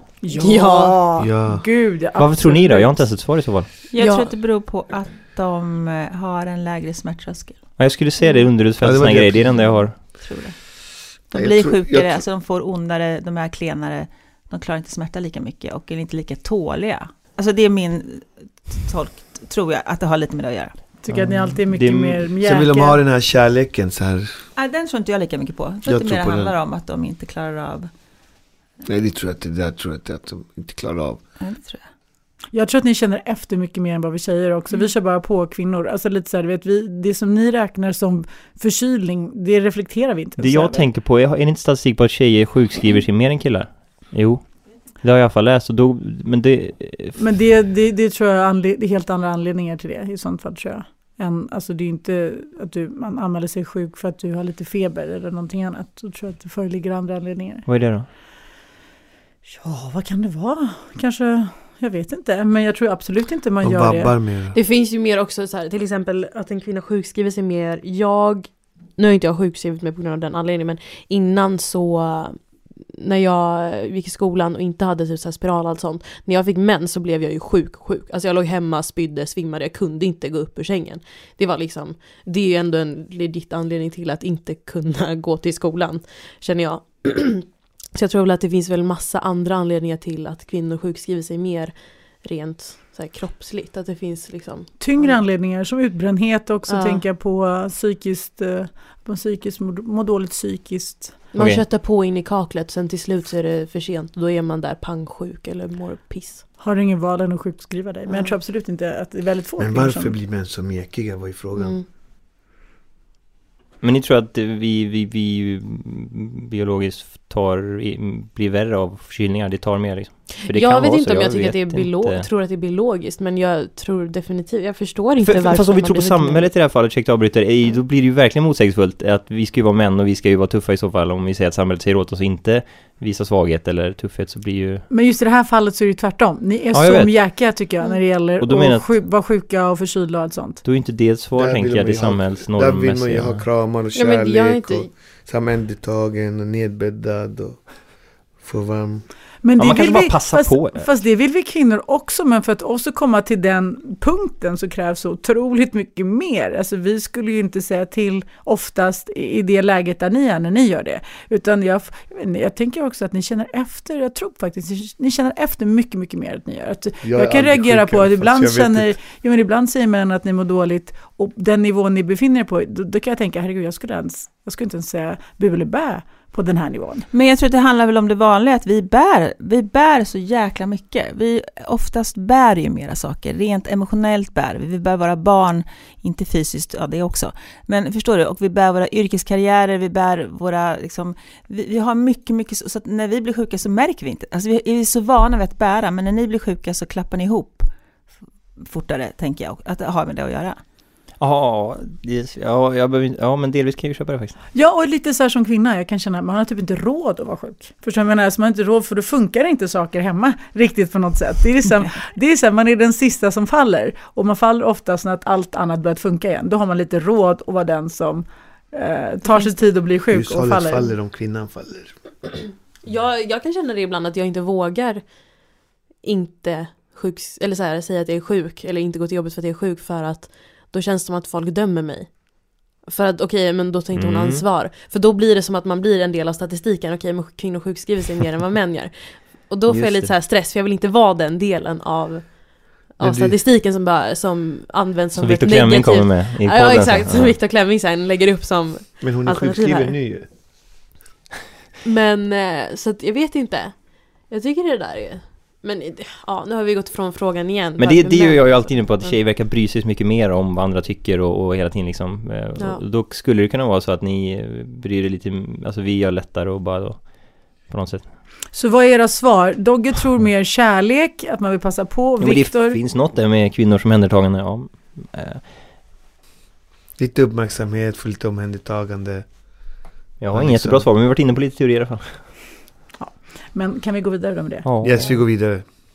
Ja. Ja. Gud, Varför tror ni då? absolut. Jag har inte ens ett svar i så fall. Jag Ja. tror att det beror på att de eh, har en lägre smärttröskel. Ja, jag skulle säga det, Mm. Ja, det underhudsfältet var ja, det. grejer, det är det enda jag har. Tror det. Nej, De jag blir tror- jag sjukare, tror- alltså de får ondare, de är klenare, de klarar inte smärta lika mycket och är inte lika tåliga. Alltså det är min tolk, tror jag, att det har lite med det att göra. Tycker att ni alltid är mycket Det är- mer mjäkiga. Sen vill de ha den här kärleken så här. Nej, den tror inte jag lika mycket på. Jag tror Jag att det tror mer på den. handlar om att de inte klarar av... Nej, det tror jag inte, det där tror jag inte att de inte klarar av. Ja, det tror jag. Jag tror att ni känner efter mycket mer än vad vi tjejer också. Vi kör bara på kvinnor. Alltså lite så här, du vet, vi, det som ni räknar som förkylning, det reflekterar vi inte. Det jag tänker på, är är det inte statistik på att tjejer sjukskriver sig mer än killar? Jo. Det har jag i alla fall läst och då, men det... Men det, det, det tror jag anled- det är helt andra anledningar till det i sånt fall tror jag. Än, alltså det är ju inte att du, man anmäler sig sjuk för att du har lite feber eller någonting annat. Då tror jag att det föreligger andra anledningar. Vad är det då? Ja, vad kan det vara? Kanske, jag vet inte. Men jag tror absolut inte man De gör det. vabbar mer. Det finns ju mer också så här, till exempel att en kvinna sjukskriver sig mer. Jag, nu har inte jag sjukskrivit mig på grund av den anledningen, men innan så eh, när jag gick i skolan och inte hade typ så här spiral och allt sånt. När jag fick mens så blev jag ju sjuk, sjuk. Alltså jag låg hemma, spydde, svimmade, jag kunde inte gå upp ur sängen. Det var liksom, det är ju ändå en legit anledning till att inte kunna gå till skolan, känner jag. så jag tror väl att det finns väl massa andra anledningar till att kvinnor sjukskriver sig mer rent så här kroppsligt. Att det finns liksom tyngre anledningar som utbrändhet också Ja. tänker jag på eh, psykiskt, eh, att man psykiskt mår, mår dåligt psykiskt. Man Okej. köttar på in i kaklet, sen till slut så är det för sent. Då är man där pangsjuk eller mår piss. Har du ingen val än att sjukskriva dig? Men jag Ja. tror absolut inte att det är liksom. väldigt få. Men kvinnor varför som- blir män så mekiga var ju frågan. Mm. Men ni tror att eh, vi, vi, vi mm, biologiskt tar, i- mm, blir värre av förkylningar? Det tar mer liksom? För det Jag kan vet vara inte så, om jag, tycker att det är vet biolo- inte. tror att det är biologiskt, men jag tror definitivt, jag förstår inte För, för, varför fast om vi man tror på blir förkyld. samhället i det här fallet, ursäkta jag avbryter, eh, då blir det ju verkligen motsägelsefullt att vi ska ju vara män och vi ska ju vara tuffa i så fall om vi säger att samhället säger åt oss att inte visa svaghet eller tuffhet så blir ju... Men just i det här fallet så är det ju tvärtom. Ni är Ja, jag så vet. mjäkiga tycker jag när Mm. det gäller Och då menar jag att sju- vara sjuka och förkylda och allt sånt. Då är ju inte det ett svar Där tänker vill jag, man det ju ha- samhällsnormmässiga. Där vill man ju ha kramar och Ja, men jag är kärlek inte... och samhällsdeltagen och nedbäddad och få varm. Men Ja, man kanske vill bara vi, passar fast, på. Fast det vill vi kvinnor också, men för att också komma till den punkten så krävs så otroligt mycket mer. Alltså vi skulle ju inte säga till oftast i i det läget där ni är när ni gör det. Utan jag, jag, vet inte, jag tänker också att ni känner efter, jag tror faktiskt ni- ni känner efter mycket, mycket mer att ni gör. Att är jag, kan aldrig reagera på sjukare, att ibland, fast jag vet känner, inte. jo, men ibland säger män att ni mår dåligt och den nivån ni befinner er på, då, då kan jag tänka, herregud, jag skulle, ens, jag skulle inte ens säga bu eller bä på den här nivån. Men jag tror att det handlar väl om det vanliga, att vi bär, vi bär så jäkla mycket. Vi oftast bär ju mera saker, rent emotionellt bär vi. Vi bär våra barn, inte fysiskt, ja det också. Men förstår du, och vi bär våra yrkeskarriärer, vi bär våra, liksom, vi, vi har mycket, mycket, så så att när vi blir sjuka så märker vi inte. Alltså vi är så vana vid att bära, men när ni blir sjuka så klappar ni ihop fortare, tänker jag, att det har med det att göra. Ja, det- ja, jag behöver, inte- ja, men delvis kan jag ju köpa det faktiskt. Ja, och lite så här som kvinna, jag kan känna att man har typ inte råd att vara sjuk. Förstår du vad jag menar? Alltså, man har inte råd för då funkar inte saker hemma riktigt på något sätt. Det är, liksom, det är så här, man är den sista som faller och man faller oftast när att allt annat börjat funka igen. Då har man lite råd att vara den som eh, tar sig tid att bli sjuk och Hushållet faller. faller om kvinnan faller. Jag, jag kan känna det ibland att jag inte vågar inte sjuks, eller så här, säga att jag är sjuk eller inte gå till jobbet för att jag är sjuk för att då känns det som att folk dömer mig. För att okej, men då tar inte hon Mm. ansvar. För då blir det som att man blir en del av statistiken. Okej, men kvinnor sjukskriver sig mer än vad män gör. Och då får Just jag lite det. så här stress för jag vill inte vara den delen av, av Men du- statistiken som, bara, som används som, Som ett Viktor Klemming negativt. kommer med i podden. Ja, sen. exakt. Som Viktor Klemming sen lägger upp som Men hon är Alltså, Alternativ här. sjukskriven nu ju. Men eh, så att jag vet inte. Jag tycker det där är... Men eh, ja, nu har vi gått från frågan igen. Men det, Varför det är ju män? jag ju alltid inne på att tjejer verkar bry sig så mycket mer om vad andra tycker och, och hela tiden liksom. eh, och Ja. Då skulle det kunna vara så att ni eh, bryr er lite, alltså vi gör lättare och bara då på något sätt. Så vad är era svar? Dogge tror mer kärlek, att man vill passa på. Jo, men det Viktor, finns något där med kvinnors omhändertagande, ja. Eh, Lite uppmärksamhet, få lite omhändertagande. Jag har Ja, inget liksom. jättebra svar, men vi har varit inne på lite teorier i alla fall. men kan vi gå vidare då med det? Ja. Yes, vi går vidare.